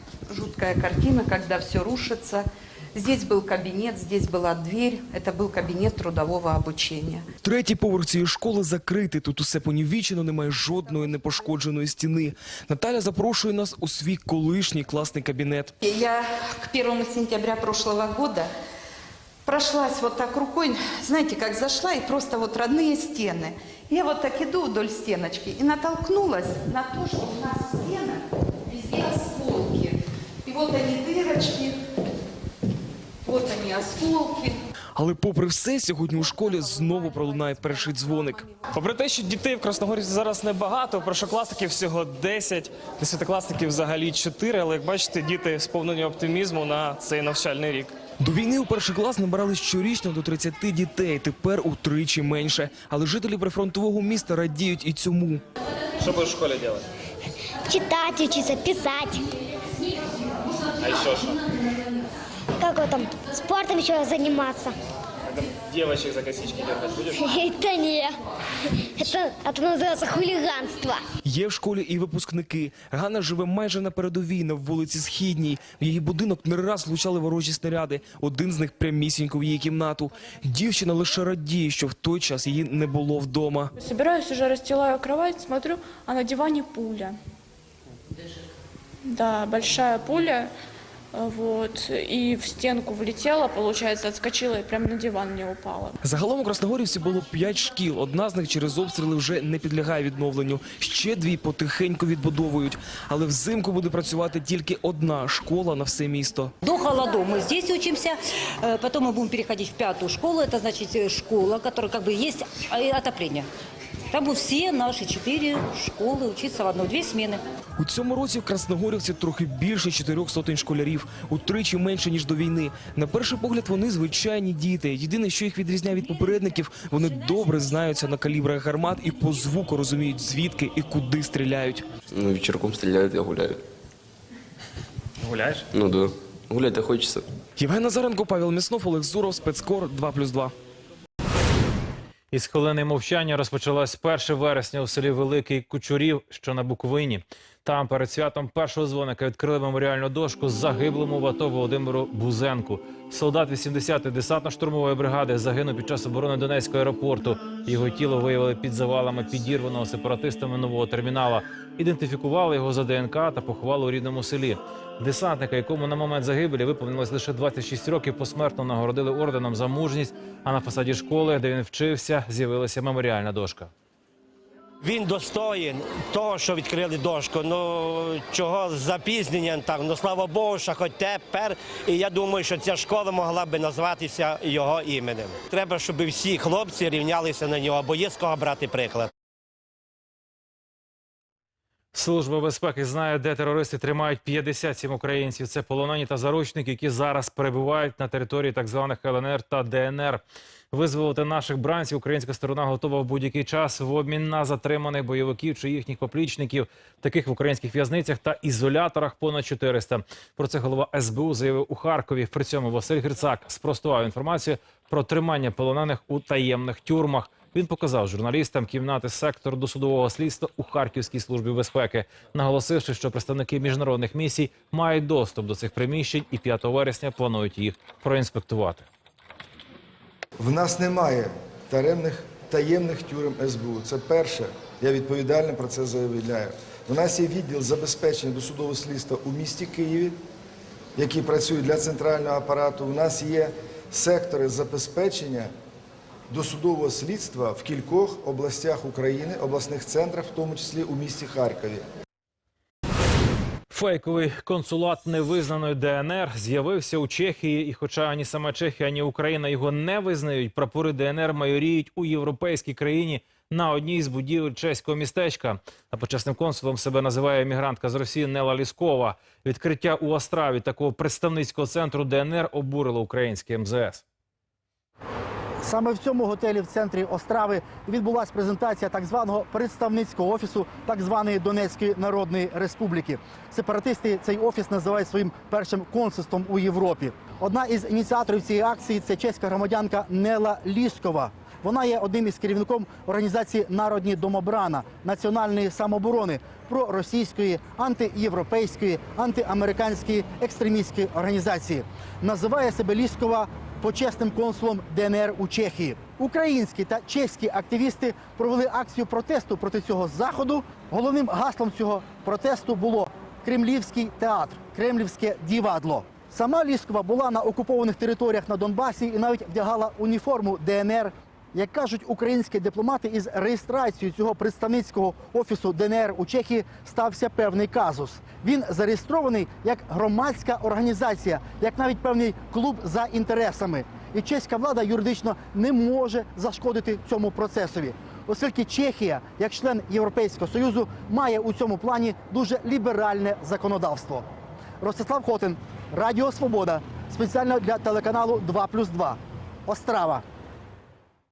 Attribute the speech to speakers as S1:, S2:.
S1: жуткая картина, когда все рушится. Здесь был кабинет, здесь была дверь. Это был кабинет трудового обучения.
S2: Третий поверх цієї школи закритий. Тут усе понівічено, немає жодної непошкодженої стіни. Наталя запрошує нас у свій колишній класний кабінет.
S1: Я к 1 сентября прошлого года прошлась вот так рукой, знаете, как зашла, и просто вот родные стены. Я вот так иду вдоль стеночки и натолкнулась на то, что у нас стена везде вот они дырочки, вот они осколки.
S2: Але попри все, сьогодні у школі знову пролунає перший дзвоник.
S3: Попри те, що дітей в Красногорівці зараз небагато, першокласників всього 10, десятикласників взагалі 4, але як бачите, діти сповнені оптимізму на цей навчальний рік.
S2: До війни у перший клас набирали щорічно до 30 дітей, тепер утричі менше. Але жителі прифронтового міста радіють і цьому.
S3: Що будеш в школі робити?
S4: читать, учиться, писать
S3: еще что?
S4: Как вот там, спортом еще заниматься.
S3: Девочек за косички дергать будешь?
S4: Это не. Это, это називається.
S2: Є в школі і випускники. Ганна живе майже на передовій на вулиці Східній. В її будинок не раз влучали ворожі снаряди. Один з них прямісінько в її кімнату. Дівчина лише радіє, що в той час її не було вдома.
S5: Собираюсь вже розстилаю кровать, смотрю, а на дивані пуля. Да, большая пуля. Вот. І в стінку влетіла, получается, отскочила і прямо на диван не упала.
S2: Загалом у Красногорівці було п'ять шкіл. Одна з них через обстріли вже не підлягає відновленню. Ще дві потихеньку відбудовують. Але взимку буде працювати тільки одна школа на все місто.
S6: До холоду ми здесь учимося, э, потім ми будемо переходити в п'яту школу. Це значить э, школа, яка как бы, є э, отоплення. Там всі наші чотири школи вчаться в одну дві зміни.
S2: У цьому році в Красногорівці трохи більше чотирьох сотень школярів, утричі менше ніж до війни. На перший погляд вони звичайні діти. Єдине, що їх відрізняє від попередників, вони добре знаються на калібрах гармат і по звуку розуміють звідки і куди стріляють.
S7: Ну вечірком стріляють, я гуляю.
S8: Гуляєш?
S7: Ну да. Гуляти хочеться.
S2: Євген Назаренко, Павел Міснов, Олег Зуров, спецкор 2+,2.
S8: Із хвилини мовчання розпочалась 1 вересня у селі Великий Кучурів, що на Буковині. Там перед святом першого дзвоника відкрили меморіальну дошку загиблому в АТО Володимиру Бузенку. Солдат 80-ї десантно-штурмової бригади загинув під час оборони Донецького аеропорту. Його тіло виявили під завалами підірваного сепаратистами нового термінала. Ідентифікували його за ДНК та поховали у рідному селі. Десантника, якому на момент загибелі виповнилось лише 26 років, посмертно нагородили орденом за мужність. А на фасаді школи, де він вчився, з'явилася меморіальна дошка.
S9: Він достоїн того, що відкрили дошку. Ну чого з запізненням так. Ну слава Богу, що хоч тепер. І я думаю, що ця школа могла би назватися його іменем. Треба, щоб всі хлопці рівнялися на нього, бо є з кого брати приклад.
S8: Служба безпеки знає, де терористи тримають 57 українців. Це полонені та заручники, які зараз перебувають на території так званих ЛНР та ДНР. Визволити наших бранців українська сторона готова в будь-який час в обмін на затриманих бойовиків чи їхніх поплічників. Таких в українських в'язницях та ізоляторах понад 400. Про це голова СБУ заявив у Харкові. При цьому Василь Грицак спростував інформацію про тримання полонених у таємних тюрмах. Він показав журналістам кімнати сектору досудового слідства у Харківській службі безпеки, наголосивши, що представники міжнародних місій мають доступ до цих приміщень і 5 вересня планують їх проінспектувати.
S10: В нас немає таємних, таємних тюрем СБУ. Це перше. Я відповідально про це заявляю. У нас є відділ забезпечення досудового слідства у місті Києві, який працює для центрального апарату. У нас є сектори забезпечення досудового слідства в кількох областях України, обласних центрах, в тому числі у місті Харкові.
S8: Фейковий консулат невизнаної ДНР з'явився у Чехії, і хоча ані сама Чехія, ані Україна його не визнають, прапори ДНР майоріють у європейській країні на одній з будівель чеського містечка. А почесним консулом себе називає емігрантка з Росії Нела Ліскова. Відкриття у Остраві такого представницького центру ДНР обурило українське МЗС.
S11: Саме в цьому готелі в центрі Острави відбулася презентація так званого представницького офісу так званої Донецької Народної Республіки. Сепаратисти цей офіс називають своїм першим консульством у Європі. Одна із ініціаторів цієї акції це чеська громадянка Нела Ліскова. Вона є одним із керівником організації Народні домобрана національної самооборони проросійської, антиєвропейської, антиамериканської екстремістської організації. Називає себе Ліскова почесним консулом ДНР у Чехії. Українські та чеські активісти провели акцію протесту проти цього заходу. Головним гаслом цього протесту було Кремлівський театр, Кремлівське дівадло. Сама Ліскова була на окупованих територіях на Донбасі і навіть вдягала уніформу ДНР. Як кажуть українські дипломати, із реєстрацією цього представницького офісу ДНР у Чехії стався певний казус. Він зареєстрований як громадська організація, як навіть певний клуб за інтересами. І чеська влада юридично не може зашкодити цьому процесові, оскільки Чехія, як член Європейського союзу, має у цьому плані дуже ліберальне законодавство. Ростислав Хотин, Радіо Свобода, спеціально для телеканалу 2+,2. Острава.